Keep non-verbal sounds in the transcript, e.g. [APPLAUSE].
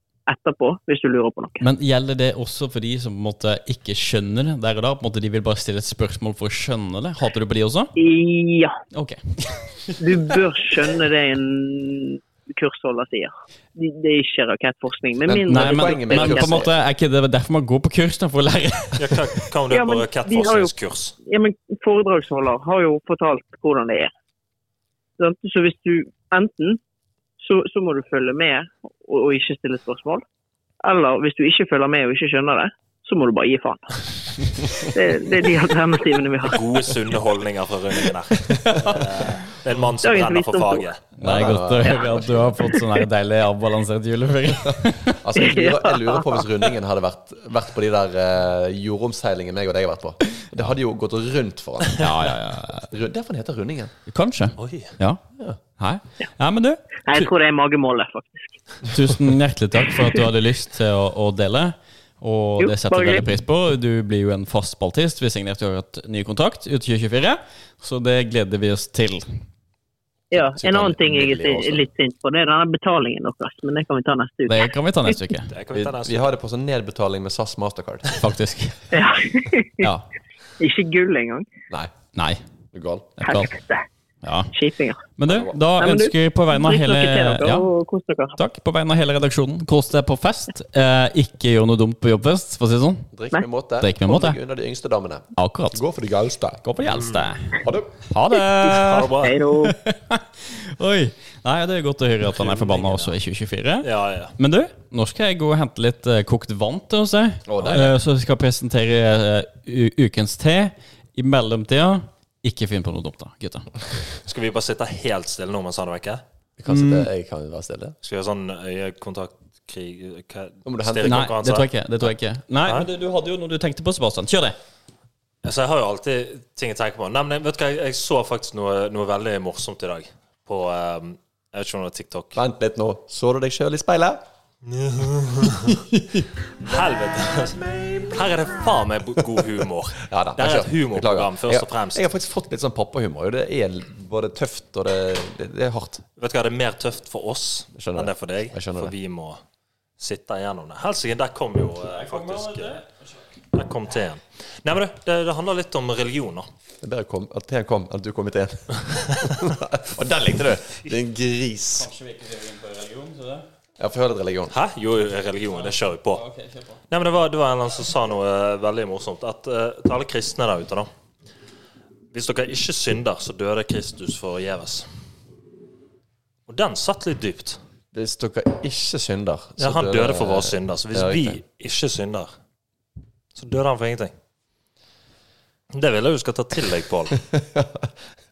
etterpå hvis du lurer på noe. men gjelder det også for de som på en måte ikke skjønner det der og da? På en måte De vil bare stille et spørsmål for å skjønne det. Hater du på de også? Ja, Ok. du bør skjønne det en kursholder sier. Det det er ikke rakettforskning. Med Men- mindre Nei, du men, poenget med men på kurs- en måte er ikke det derfor man går på kurs, da, for å lære? Ja, hva, hva om du Ja, er på men vi har jo- rakettforskningskurs? ja, men foredragsholder har jo fortalt hvordan det er. Sant? Så hvis du enten så, så må du følge med og, og ikke stille spørsmål. Eller hvis du ikke følger med og ikke skjønner det, så må du bare gi [LAUGHS] faen. Det, det er de alternativene vi har. Gode, sunne holdninger fra Rønningen her. Eh, Det er en mann som Dagens brenner for visdomsord. faget. Det er godt å høre at du har fått sånn her deilig avbalansert juleferie. Altså, jeg lurer, jeg lurer på hvis rundingen hadde vært, vært på de der eh, jordomseilingene meg og deg har vært på. Det hadde jo gått rundt for han. Ja, ja, ja. Rund- Derfor den heter rundingen. Kanskje. Oi. Ja. Hei. Ja, men du, Nei, jeg tror det er magemålet, faktisk. tusen hjertelig takk for at du hadde lyst til å, å dele. Og Jo, det setter bare vi veldig hyggelig. pris på. Du blir jo en fast spaltist. Vi signerte jo et ny kontrakt ut 2024, så det gleder vi oss til. Ja, Så En tar annen vi ting jeg er midler si- også. litt sint på, det er denne betalingen deres. Men det kan vi ta neste uke. Det kan vi ta neste uke, Det Eh, kan Vi, vi ta neste vi har det på sånn nedbetaling med SAS [LAUGHS] Mastercard. faktisk. [LAUGHS] Ja. Ja. ikke gull engang. Nei, Nei. du er gal. det er klart. Helvete. Ja. Kjipinger. Men du, da Nei, men du, ønsker på vegne av Drikk hele dere til dere ja. Eh, og kos dere. Takk. På vegne av hele redaksjonen. Kos deg på fest. Eh, ikke gjør noe dumt på jobbfest, for å si det sånn. Drikk Nei. med måte. Drikk med Hold måte. deg unna de yngste damene. Akkurat. Gå for de galste. Gå på de eldste. Ha det. Ha det! Ha det bra. Hei da. Oi. Nei, det er godt å høre at han er forbanna også i 2024. Ja, ja. Men du, nå skal jeg gå og hente litt eh, kokt vann til oss. jeg. Å, deilig. Eh, så vi skal presentere eh, u- ukens te. I mellomtida, ikke finn på noe dumt, da, gutta. Skal vi bare sitte helt stille nå mens han er vekke? Mm. Kan sitte, jeg kan være stille. Skal vi ha sånn øyekontaktkrig hva- Nå må du hente- Nei, stirrekonkurranse? det tror jeg ikke. det tror jeg ikke. Nei, men du, du hadde jo noe du tenkte på, Sebastian. Kjør det. Altså, jeg har jo alltid ting jeg tenker på. Nei, men vet du hva, jeg, jeg så faktisk noe, noe veldig morsomt i dag på eh, Jeg vet ikke om det var TikTok. Vent litt nå. Så du deg sjøl i speilet? Helvete! Her er det faen meg bo- god humor. Ja da. det er kjør. et humorprogram, Beklager. først og Jeg- fremst. Jeg har faktisk fått litt sånn pappahumor. Det er både tøft og det, det, det er hardt. Vet du hva, det er mer tøft for oss Jeg skjønner enn det det. er for deg. Jeg skjønner For det. vi må sitte igjennom det. Helsike, der kom jo eh, faktisk eh, Der kom teen. Nei, men du, det, det handler litt om religion, da. Det er bedre kom, at Thea kom, enn at du kom i Thea. [LAUGHS] og den likte du! Din gris. Kanskje vi ikke driver inn på religion? Så det? Ja, få høre litt religion. Hæ? Jo, religion. Det kjører vi på. Ok, kjør på. Nei, men det var, det var en eller annen som sa noe eh, veldig morsomt. At eh, Til alle kristne der ute, da. Hvis dere ikke synder, så døde Kristus forgjeves. Og den satt litt dypt. Hvis dere ikke synder så Ja, han dør døde det- for våre synder. Så hvis Ja, vi riktig. ikke synder, så døde han for ingenting. Det vil jeg du skal ta til deg, Pål.